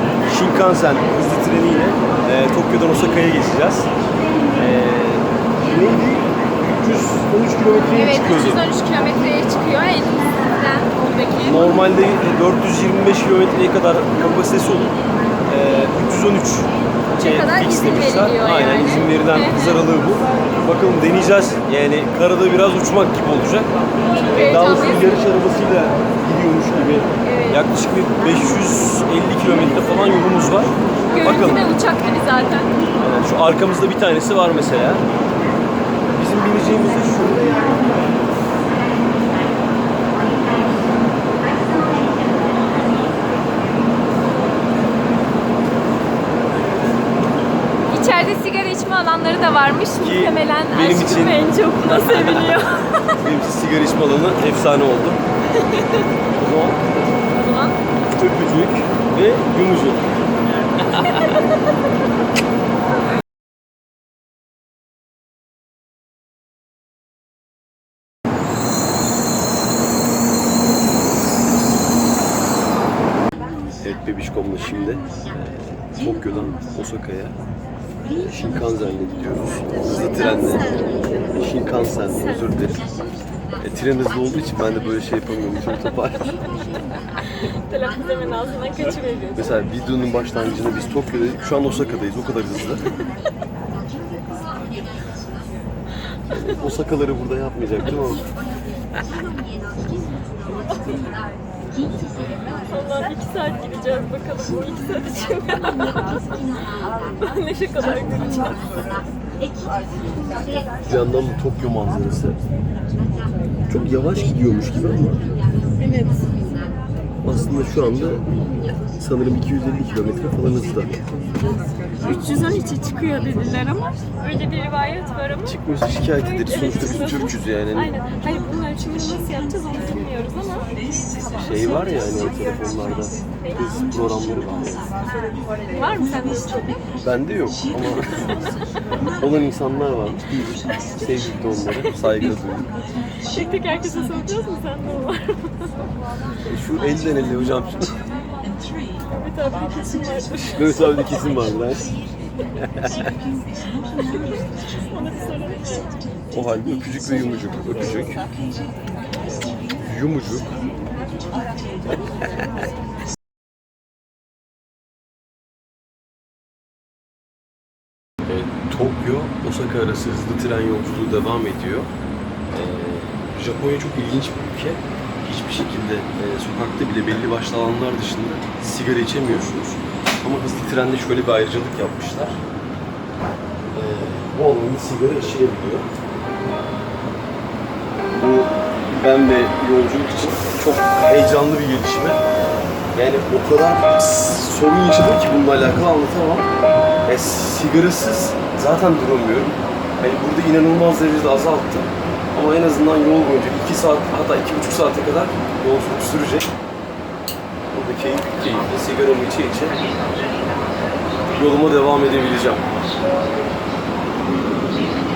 Shinkansen hızlı treniyle e, Tokyo'dan Osaka'ya geçeceğiz. Ee, neydi? 313 kilometreye Evet, çıkıyordu. 313 kilometreye çıkıyor elimizden. Normalde 425 kilometreye kadar kapasitesi olur. Ee, 313 şey, kadar izin veriliyor Aynen yani. izin verilen Evet. hız aralığı bu. Bakalım deneyeceğiz. Yani karada biraz uçmak gibi olacak. Evet, Daha doğrusu yarış arabasıyla gidiyormuş gibi. Yaklaşık bir 550 kilometre falan yolumuz var. Bakalım. Görüntü de uçak gibi zaten. Yani şu arkamızda bir tanesi var mesela. Bizim bineceğimiz de şu. İçeride sigara içme alanları da varmış. Muhtemelen benim aşkım için- en çok buna seviniyor. Benim için sigara içme alanı efsane oldu. O zaman zaman öpücük ve yumuşak. Evet Bebişkom'la şimdi e, Tokyo'dan Osaka'ya Shinkansen'le gidiyoruz. Hızlı trenle. Shinkansen özür dilerim. E, tren hızlı olduğu için ben de böyle şey yapamıyorum. Çok topar. telaffuz hemen ağzından kaçıveriyor. Mesela videonun başlangıcında biz Tokyo'dayız. Şu an Osaka'dayız. O kadar hızlı. Yani Osaka'ları burada yapmayacaktım ama Allah'ım iki saat gideceğiz bakalım bu iki saat içinde. ne şakalar göreceğiz. bir yandan bu Tokyo manzarası çok yavaş gidiyormuş gibi ama Evet. Aslında şu anda sanırım 250 kilometre falan hızda. 313'e çıkıyor dediler ama öyle bir rivayet var ama. Çıkmıyorsa şikayet ederiz. Sonuçta biz Türk'üz yani. Aynen. Hayır bunun ölçümünü nasıl yapacağız onu bilmiyoruz ama. Şey var ya hani o telefonlarda hız programları var. ya. Var mı sende hiç? Bende yok ama olan insanlar var. Sevdik de onları, saygı duyduk. Tek tek herkese soracağız mı sende o var mı? E, Şu elden ele hocam vardır. Mehmet abi de kesin vardı. O halde öpücük ve yumucuk. Öpücük. Yumucuk. E, Tokyo, Osaka arası hızlı tren yolculuğu devam ediyor. E, Japonya çok ilginç bir ülke. Hiçbir şekilde e, sokakta bile belli başlı alanlar dışında sigara içemiyorsunuz. Ama hızlı trende şöyle bir ayrıcalık yapmışlar. E, bu alanda sigara içilebiliyor. Bu ben ve yolculuk için çok heyecanlı bir gelişme. Yani o kadar sorun yaşadım ki bununla alakalı anlatamam. E, sigarasız zaten duramıyorum. Hani burada inanılmaz derecede azalttım. Ama en azından yol boyunca 2 saat hatta 2,5 saate kadar yolculuk sürecek. Burada keyifli keyifli sigaramı içe içe yoluma devam edebileceğim.